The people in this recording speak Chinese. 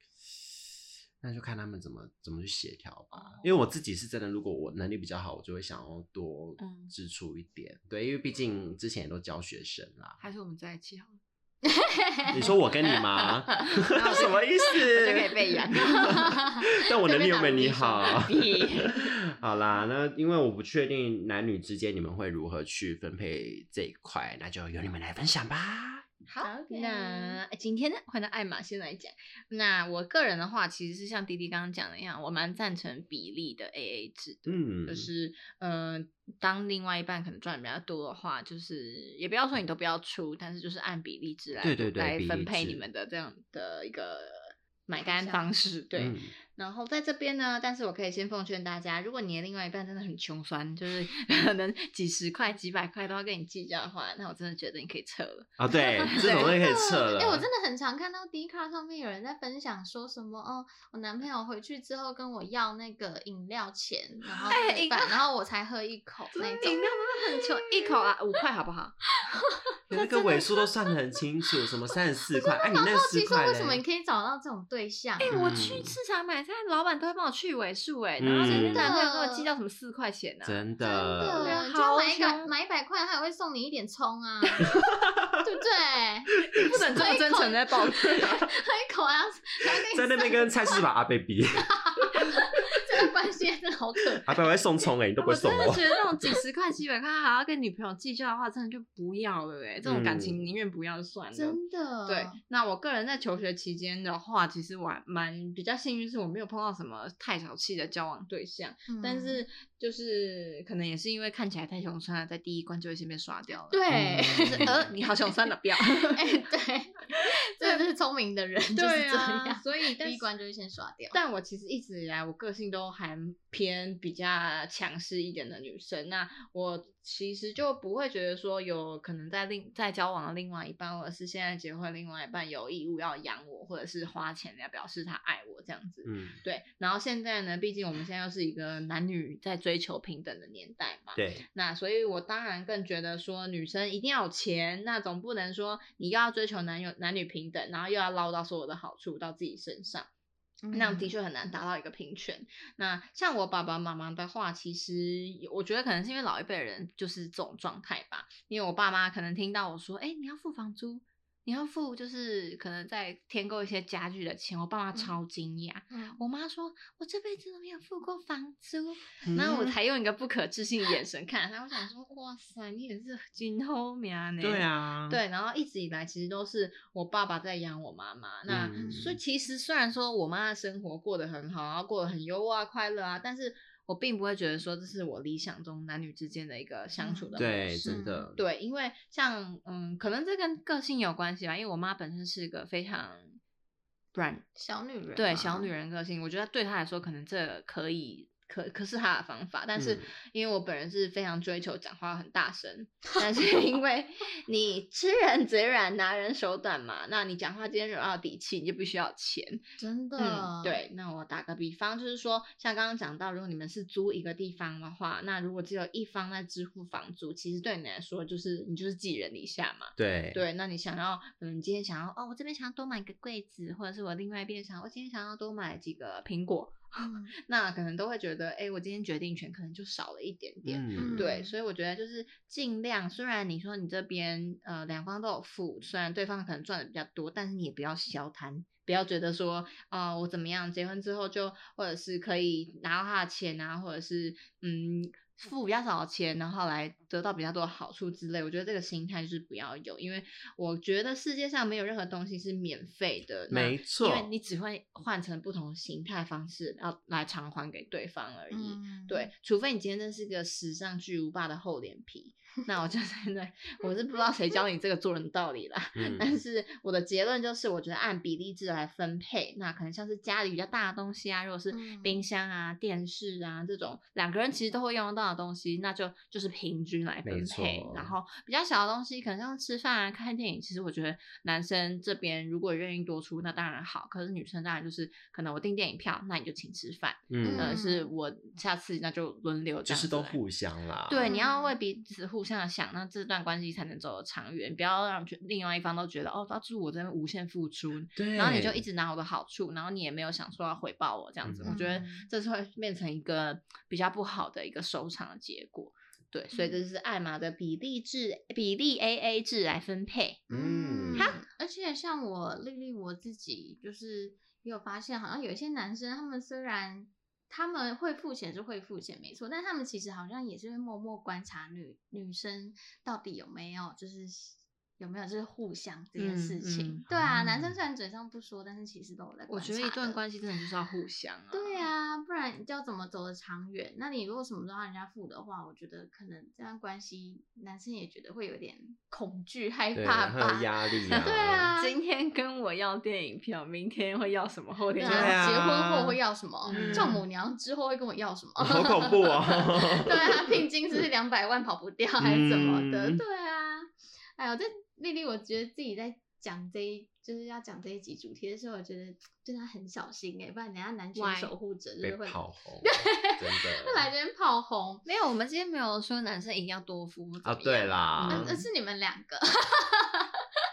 那就看他们怎么怎么去协调吧。哦因为我自己是真的，如果我能力比较好，我就会想要多嗯支出一点。对，因为毕竟之前也都教学生啦。还是我们在一起好了，你说我跟你吗？ 什么意 思？就可以被 养但我能力又没你就好被打入地。 好啦，那因为我不确定男女之间你们会如何去分配这一块，那就由你们来分享吧。好 OK 那哎今天呢，换到艾玛先来讲。那我个人的话，其实是像迪迪刚刚讲的一样，我蛮赞成比例的 AA 制 的。嗯，就是嗯、呃当另外一半可能赚得比较多的话，就是也不要说你都不要出，但是就是按比例制来对对对来比例分配你制们的这样的一个买单项方 式。对，嗯然后在这边呢，但是我可以先奉劝大家，如果你的另外一半真的很穷酸，就是 可能几十块、几百块都要跟你计较的话，那我真的觉得你可以撤了。啊，对，这种东西 可以撤了。哎、我真的很常看到 d 卡上面有人在分享说什么哦，我男朋友回去之后跟我要那个饮料钱，然后哎吃饮饭料然后我才喝一口那饮料种。真的很穷，一口啊五块好不好？你那个尾数都算得很清楚，什么三十四块，哎、你好那好奇四说块为什么你嘞？可以找到这种对象？啊哎、我去嗯市场买菜，老板都会帮我去尾数哎，然后人嗯家男朋友跟我计较什么四块钱啊呢、真真的的，嗯啊你就买一好个凶买一百块，他也会送你一点葱 啊，对 不对？不能这么真诚在 报复。喝一口啊，然后给你在那边跟菜市场阿贝 比，这个关系真的好可怕。阿贝会送葱哎、你都不我会送真的我觉。得那种几十块、几百块还要跟女朋友计较的话，真的就不要了哎、这种感情嗯宁愿不要 算了。真的，对，那我个人在求学期间的话，其实我还蛮比较幸运，是我没有碰到什么太小气的交往对象，嗯但是就是可能也是因为看起来太穷酸了，在第一关就已经被刷掉了。，嗯对，就是 呃，你好穷酸的，不要。 哎、对，这就是聪明的人就是对这啊，样，所以但第一是关就是先刷掉。但我其实一直以来，我个性都还偏比较强势一点的女生。那我其实就不会觉得说有可能在另在交往的另外一半，或者是现在结婚另外一半有义务要养我，或者是花钱来表示他爱我这样子。嗯，对，然后现在呢，毕竟我们现在又是一个男女在追求平等的年代嘛，对，那所以，我当然更觉得说，女生一定要有钱，那总不能说你又要追求男友男女平等，然后又要捞到所有的好处到自己身上，嗯那样的确很难达到一个平权。那像我爸爸妈妈的话，其实我觉得可能是因为老一辈人就是这种状态吧，因为我爸妈可能听到我说，哎、你要付房租。你要付就是可能再添购一些家具的钱，我爸妈嗯超惊讶。嗯，我妈说，我这辈子都没有付过房租，然后我嗯才用一个不可置信的眼神看他，我想说，哇塞，你也是今后面呢？对。啊，对，然后一直以来其实都是我爸爸在养我妈妈。那、嗯所以其实虽然说我妈的生活过得很好，然后过得很优渥啊、快乐啊，但是我并不会觉得说这是我理想中男女之间的一个相处的模嗯对，式。真的，对，因为像嗯，可能这跟个性有关系吧，因为我妈本身是一个非常软小女人，啊对小女，人个性，我觉得对她来说可能这可以可可是她的方法，但是嗯因为我本人是非常追求讲话很大声，但是因为你吃人嘴软拿人手短嘛，那你讲话今天有要底气，你就必须要钱。真的，嗯，，对。那我打个比方，就是说，像刚刚讲到，如果你们是租一个地方的话，那如果只有一方在支付房租，其实对你来说就是你就是寄人篱下嘛。对，对，那你想要，嗯，你今天想要哦，我这边想要多买一个柜子，或者是我另外一边想要，我今天想要多买几个苹果，嗯那可能都会觉得，哎，我今天决定权可能就少了一点点。嗯，对，嗯所以我觉得就是尽量，虽然你说你这边呃两方都有付，虽然对方可能赚的比较多，但是你也不要小贪，不要觉得说啊、呃我怎么样，结婚之后就或者是可以拿到他的钱啊，或者是嗯付比较少的钱，然后来得到比较多的好处之类。我觉得这个心态就是不要有，因为我觉得世界上没有任何东西是免费的，那没因为错你只会换成不同形态方式，要来偿还给对方而已。嗯，对，除非你今天真是个时尚巨无霸的厚脸皮，那我就 真的我是不知道谁教你这个做人的道理啦。但 嗯，是我的结论就是，我觉得按比例制来分配，那可能像是家里比较大的东西啊，如果是嗯冰箱啊、电视啊这种两个人其实都会用得到的东西，那就就是平均来分没配。错然后比较小的东西，可能像吃饭啊、看电影，其实我觉得男生这边如果愿意多出，那当然好。可是女生当然就是可能我订电影票，那你就请吃饭。呃，嗯，是嗯我下次那就轮流这就样是子都来互相啦，对，你要为嗯彼此互相的想，那这段关系才能走得长远，不要让觉另外一方都觉得哦，那就是我这边无限付出，对，然后你就一直拿我的好处，然后你也没有想说要回报我这样子，我觉得嗯这是会变成一个比较不好的一个收场的结果。对，所以这是艾玛的比例制、比例 A A 制来分配。嗯，而且像我丽丽我自己，就是也有发现，好像有一些男生，他们虽然他们会付钱是会付钱没错，但他们其实好像也是会默默观察女女生到底有没有就是有没有就是互相这件事情。嗯嗯对啊，嗯男生虽然嘴上不说，但是其实都有在我观察觉的。得一段关系真的就是要互相啊。对啊，不然你要怎么走得长远？那你如果什么都让人家付的话，我觉得可能这段关系男生也觉得会有点恐惧、害 对，怕很吧有。压力啊，对啊，今天跟我要电影票，明天会要什么，后对天啊，要什么啊结婚后会要什么？嗯丈母娘之后会跟我要什么？好 恐怖哦，对啊，聘金是两百万跑不掉还是怎么的？嗯对啊，哎呦，这丽丽，我觉得自己在讲这一。就是要讲这一集主题的时候，我觉得真的很小心哎、不然等下男权 Why？守护者就被是会炮轰，真 会来的这边炮轰。没有，我们今天没有说男生一定要多付或怎啊，么对样，啦那、，呃是你们两个，